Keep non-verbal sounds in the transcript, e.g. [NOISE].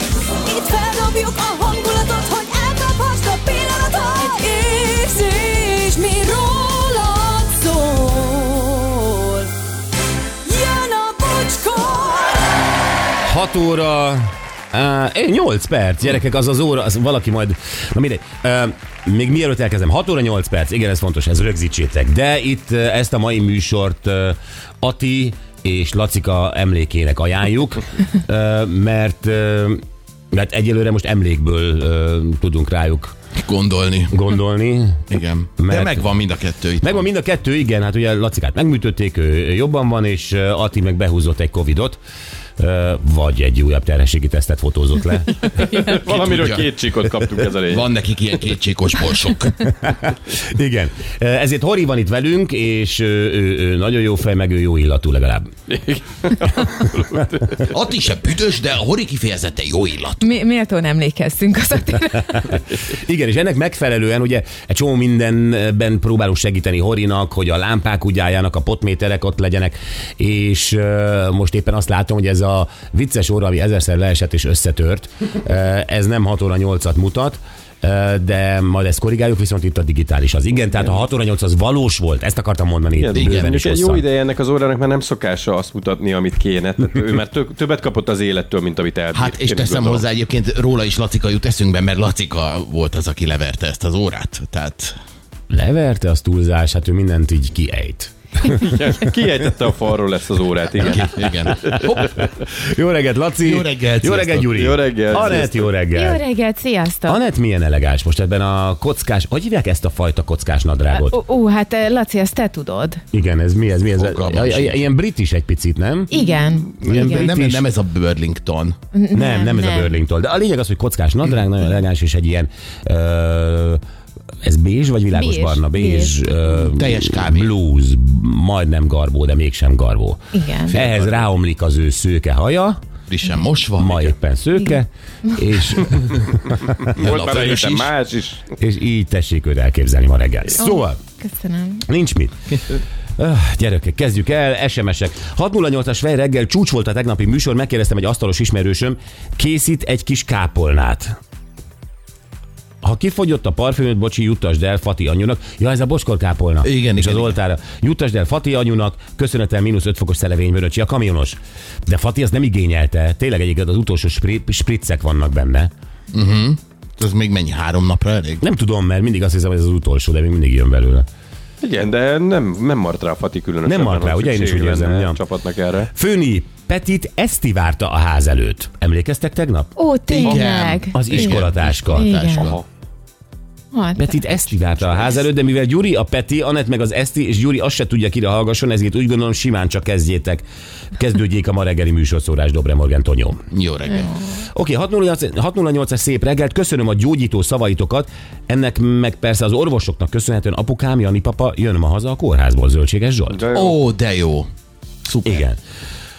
itt feldobjuk a hangulatot, hogy elkaphast a pillanatot. Egy érzés, mi rólad szól. Jön a bocskor! 6 óra... Uh, 8 perc, gyerekek, az az óra, az valaki majd... Na mindegy. Uh, még mielőtt elkezdem, 6 óra 8 perc, igen, ez fontos, ez rögzítsétek. De itt uh, ezt a mai műsort uh, Ati és Lacika emlékének ajánljuk, uh, mert, uh, mert egyelőre most emlékből uh, tudunk rájuk gondolni. gondolni. Igen. Mert- De megvan mind a kettő itt. Megvan mind a kettő, igen, hát ugye Lacikát megműtötték, ő jobban van, és ö, Ati meg behúzott egy Covidot, ö, vagy egy újabb terhességi tesztet fotózott le. Valamiről tudja. két csíkot kaptuk, ez a lényeg. Van nekik ilyen kétségos borsok. Igen. Ö, Ezért Hori van itt velünk, és ö, ő, ő nagyon jó fej, meg ő jó illatú legalább. Atti se büdös, de a hori kifejezetten jó illat. Mi, méltón emlékeztünk az Attinak. Igen, és ennek megfelelően ugye egy csomó mindenben próbálunk segíteni Horinak, hogy a lámpák ugyáljanak, a potméterek ott legyenek, és ö, most éppen azt látom, hogy ez a vicces óra, ami ezerszer leesett és összetört, ö, ez nem 6 óra 8-at mutat, ö, de majd ezt korrigáljuk, viszont itt a digitális az. Igen, tehát a 6 óra 8 az valós volt, ezt akartam mondani itt igen, bőven Mondjuk is egy jó hosszan. ideje ennek az órának már nem szokása azt mutatni, amit kéne. Tehát ő már tök, többet kapott az élettől, mint amit elbírt. Hát, és Én teszem gondolom. hozzá egyébként róla is Lacika jut eszünkbe, mert Lacika volt az, aki leverte ezt az órát. Tehát Leverte az túlzás, hát ő mindent így kiejt. Igen, [LAUGHS] Kiejtette a falról ezt az órát, igen. igen. Hopp, Jó reggelt, Laci! Jó reggelt, Jó reggelt, sziasztok! Gyuri! Jó reggelt, Anett, sziasztok! jó reggelt! Jó reggelt, sziasztok! Anett milyen elegáns most ebben a kockás, hogy hívják ezt a fajta kockás nadrágot? Ó, ó, hát eh, Laci, ezt te tudod. Igen, ez mi ez? Mi ez? Fogalmam I- I- sincs. Ilyen brit is egy picit, nem? Igen. Ilyen igen. brit nem, is. Mhm. nem ez a Burlington. nem, nem ez a Burlington. De a lényeg az, hogy kockás nadrág, nagyon elegáns, és egy ilyen... Ö, ez bézs vagy világos Bézs, barna? Bézs. ö, Teljes kávé. Blues, majdnem garbó, de mégsem garbó. Igen. Ehhez ráomlik az ő szőke haja, Frissen mosva. ma éppen szőke, és, Volt már Napfényes előtte is. más is. és így tessék őt elképzelni ma reggel. Szóval, Köszönöm. [LAUGHS] Nincs mit. Öh, Gyerekek, kezdjük el, SMS-ek. 608-as fej reggel csúcs volt a tegnapi műsor, megkérdeztem egy asztalos ismerősöm, készít egy kis kápolnát. Ha kifogyott a parfümöt, bocsi, juttasd el Fati anyunak. Ja, ez a bocskor kápolna. Igen, És igen, az igen. oltára. Juttasd el Fati anyunak, köszönetel mínusz 5 fokos szelevényvöröcsi, a kamionos. De Fati az nem igényelte. Tényleg egyébként az utolsó spri- spriccek vannak benne. Ez még mennyi? Három napra elég? Nem tudom, mert mindig azt hiszem, hogy ez az utolsó, de még mindig jön belőle. Igen, de nem, nem mart rá a Fati különösen. Nem maradt rá, ugye? Én is úgy érzem, ja. A csapatnak erre. Főni Petit Eszti várta a ház előtt. Emlékeztek tegnap? Ó, tényleg. Igen. Az iskolatáska. Igen. Táska. Hát, Petit Eszti várta a ház előtt, de mivel Gyuri a Peti, Anett meg az Eszti, és Gyuri azt se tudja, kire hallgasson, ezért úgy gondolom simán csak kezdjétek. Kezdődjék a ma reggeli műsorszórás Dobre Morgan Tonyó. Jó reggel. Oké, 608 608-as szép reggelt, köszönöm a gyógyító szavaitokat, ennek meg persze az orvosoknak köszönhetően apukám, Jani papa jön ma haza a kórházból, Zöldséges Zsolt. De jó. Ó, de jó. Szuper. Igen.